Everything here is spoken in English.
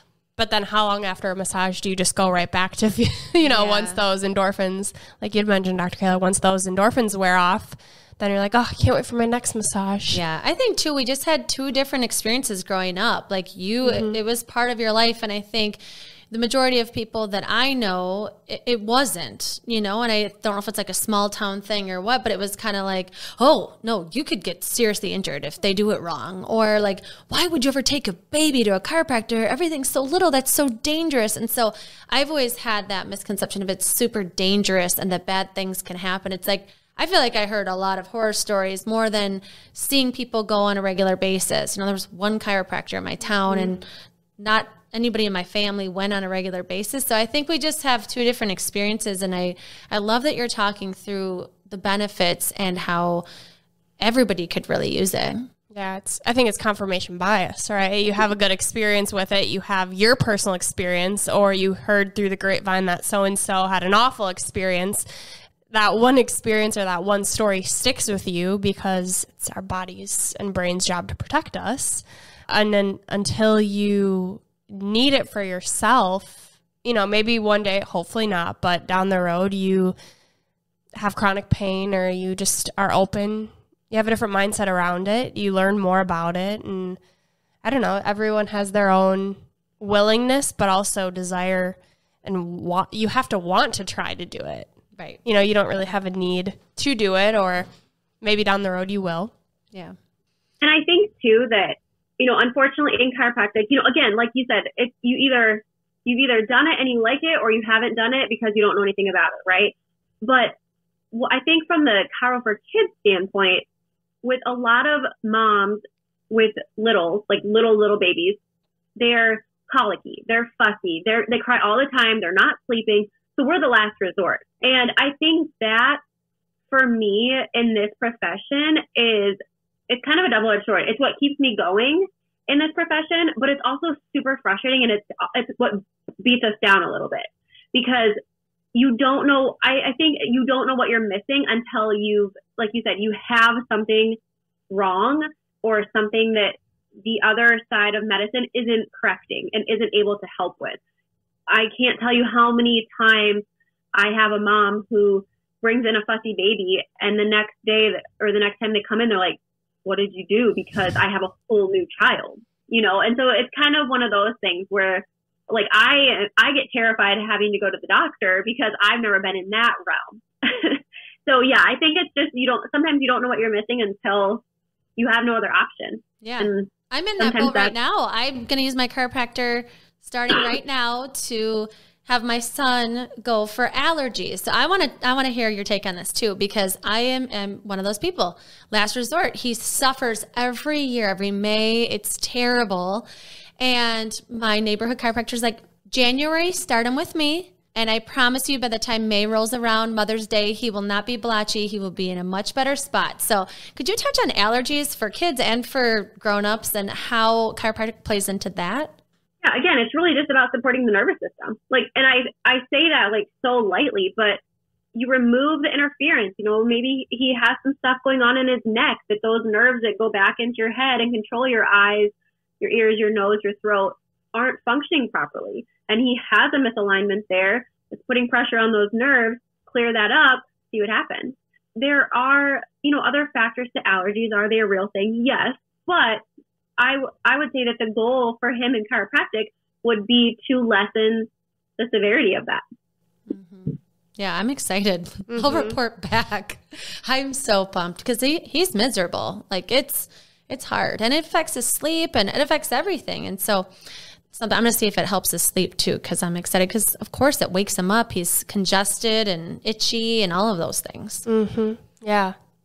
But then how long after a massage do you just go right back to, you know, yeah. once those endorphins, like you'd mentioned, Dr. Kayla, once those endorphins wear off, then you're like, oh, I can't wait for my next massage. Yeah. I think too, we just had two different experiences growing up. Like you, mm-hmm. it, it was part of your life. And I think, the majority of people that I know, it, it, wasn't, you know, and I don't know if it's like a small town thing or what, but it was kind of like, oh, no, you could get seriously injured if they do it wrong. Or like, why would you ever take a baby to a chiropractor? Everything's so little, that's so dangerous. And so I've always had that misconception of it's super dangerous and that bad things can happen. It's like, I feel like I heard a lot of horror stories more than seeing people go on a regular basis. You know, there was one chiropractor in my town and not anybody in my family went on a regular basis. So I think we just have two different experiences and I I love that you're talking through the benefits and how everybody could really use it. Yeah, it's I think it's confirmation bias, right? You have a good experience with it, you have your personal experience or you heard through the grapevine that so and so had an awful experience. That one experience or that one story sticks with you because it's our bodies and brain's job to protect us. And then until you need it for yourself, you know, maybe one day, hopefully not, but down the road, you have chronic pain or you just are open, you have a different mindset around it, you learn more about it. And I don't know, everyone has their own willingness, but also desire and want, you have to want to try to do it. Right. You know, you don't really have a need to do it, or maybe down the road you will. Yeah. And I think too that you know, unfortunately in chiropractic, you know, again, like you said, it's you either you've either done it and you like it or you haven't done it because you don't know anything about it, right? But well, I think from the Chiro for Kidz standpoint, with a lot of moms with littles, like little little babies, they're colicky, they're fussy, they're they cry all the time, they're not sleeping, so we're the last resort. And I think that for me in this profession is it's kind of a double edged sword. It's what keeps me going in this profession, but it's also super frustrating and it's it's what beats us down a little bit because you don't know I, I think you don't know what you're missing until you've like you said, you have something wrong or something that the other side of medicine isn't correcting and isn't able to help with. I can't tell you how many times I have a mom who brings in a fussy baby and the next day or the next time they come in, they're like, what did you do? Because I have a whole new child, you know? And so it's kind of one of those things where like I, I get terrified having to go to the doctor because I've never been in that realm. so yeah, I think it's just, you don't, sometimes you don't know what you're missing until you have no other option. Yeah. And I'm in that boat right now. I'm going to use my chiropractor starting right now to have my son go for allergies. So I want to I want to hear your take on this too because I am, am one of those people. Last resort, he suffers every year, every May. It's terrible. And my neighborhood chiropractor is like, January, start him with me. And I promise you, by the time May rolls around, Mother's Day, he will not be blotchy. He will be in a much better spot. So, could you touch on allergies for kids and for grown-ups and how chiropractic plays into that? Yeah, again, it's really just about supporting the nervous system. Like, and I, I say that like so lightly, but you remove the interference. You know, maybe he has some stuff going on in his neck that those nerves that go back into your head and control your eyes, your ears, your nose, your throat. aren't functioning properly and he has a misalignment there. It's putting pressure on those nerves. Clear that up, see what happens. There are, you know, other factors to allergies. Are they a real thing? Yes. But I, I would say that the goal for him in chiropractic would be to lessen the severity of that. Mm-hmm. Yeah, I'm excited. Mm-hmm. I'll report back. I'm so pumped because he, he's miserable. Like it's it's hard and it affects his sleep and it affects everything. And so something I'm going to see if it helps his sleep too because I'm excited because of course it wakes him up. He's congested and itchy and all of those things. Mm-hmm. Yeah,